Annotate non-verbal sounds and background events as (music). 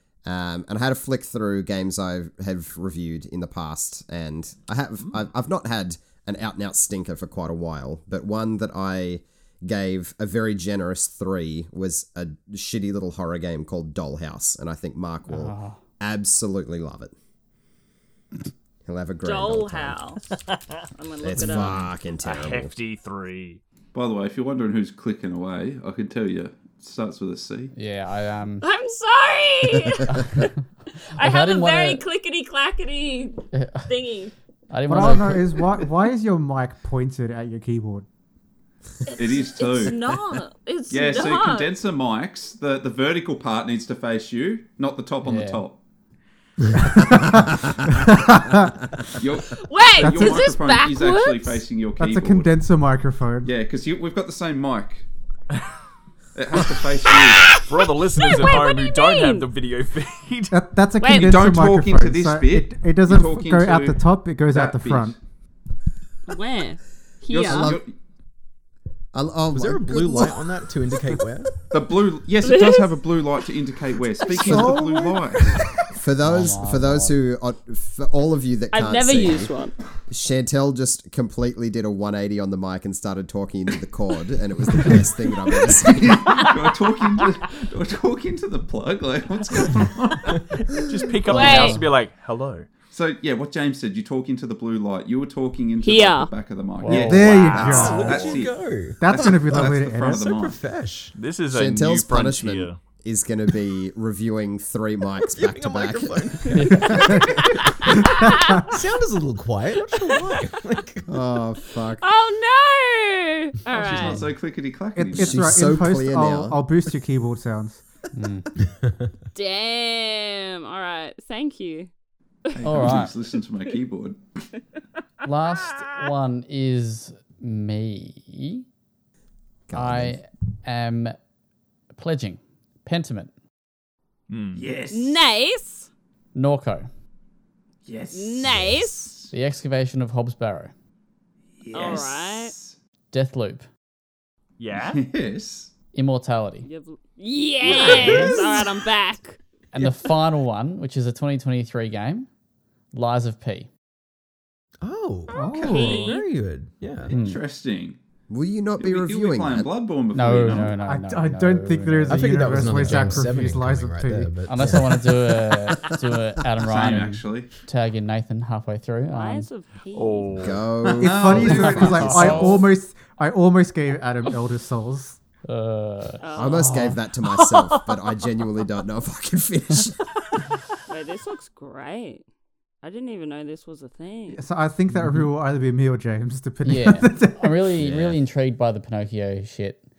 Um, and I had a flick through games I have reviewed in the past, and I have Mm. I've, I've not had an out and out stinker for quite a while, but one that I gave a very generous three was a shitty little horror game called Dollhouse, and I think Mark will Ah. absolutely love it. He'll have a great Dollhouse. um, I'm gonna look It's it up. fucking terrible. Hefty three. By the way, if you're wondering who's clicking away, I can tell you. It starts with a C. Yeah, I um. I'm sorry. I have a didn't wanna- very clickety clackety thingy. I didn't What I don't want know to. is why why is your mic pointed at your keyboard? It is two. (laughs) It's not. It's yeah, not. so condenser mics, the, the vertical part needs to face you, not the top on Yeah. the top. your Wait, your is this microphone backwards? is actually facing your keyboard. That's a condenser microphone. Yeah, because we've got the same mic. (laughs) It has to face you. For all the listeners at wait, home what do who you don't have mean? the video feed, (laughs) That, that's a Wait, condenser don't talk microphone. into this so bit. It, it doesn't You talk go out into the top. It goes out that the bit. front. (laughs) Where? Your- Here. your- I, oh Was my there a blue good light lord. on that to indicate where? the blue. Yes, it does have a blue light to indicate where. Speaking of the blue light, (laughs) For those, for those who, are, for all of you that can't Oh I've never see, used one. Chantel just completely did a 180 on the mic and started talking into the cord, and it was the best thing that I've (laughs) ever seen. do I talk into do I talk into the plug? Like, what's going on? just pick up Wait. the mouse and be like, "Hello." So yeah, what James said, you talk into the blue light. You were talking into Here. the back of the mic. Yeah, There you That's- go. that's it. go. That's going to be the That's way the to front end of it. the So mic. profesh. This is a Chantel's new punishment punishment. is going to be reviewing three mics back Giving to a back. microphone. (laughs) Sound is a little quiet. Not sure why. (laughs) Like, (laughs) Oh fuck! Ah. Oh no! All She's not right, so clickety clackety. It, it's She's right. so in post, clear I'll, now. I'll boost your keyboard (laughs) sounds. damn. All right, thank you. All right. Just listen to my keyboard. (laughs) Last one is me. I am pledging Pentiment, Hmm. Yes. Nice, Norco, Yes. nice. The Excavation of Hobbs Barrow, All right. Deathloop, Hmm. Yeah. (laughs) Yes. Immortality. You've- Yes. All right, I'm back. And the final one, which is a 2023 game, Lies of P. oh, Okay. very good. Yeah. Interesting. Will you not be You'll be- you'll be reviewing playing that? Bloodborne before No, you know no, it. no, I, no, I no, don't think there is no. a I figured that universe was another where Zach James Seven reviews incoming Lies of right P. there, but Unless I want to do a (laughs) do a Adam Ryan Same, and actually. tag in Nathan halfway through. Um, Eyes of P. Oh. Go. It's funny there it because like is. I (laughs) Souls. almost, I almost gave Adam Elder Souls. (laughs) uh, I almost gave that to myself, but I genuinely don't know if I can finish. Oh, Wait, this looks great. I didn't even know this was a thing. So I think Mm-hmm. that review will either be me or James, depending. yeah, (laughs) on the day. I'm really really intrigued by the Pinocchio shit.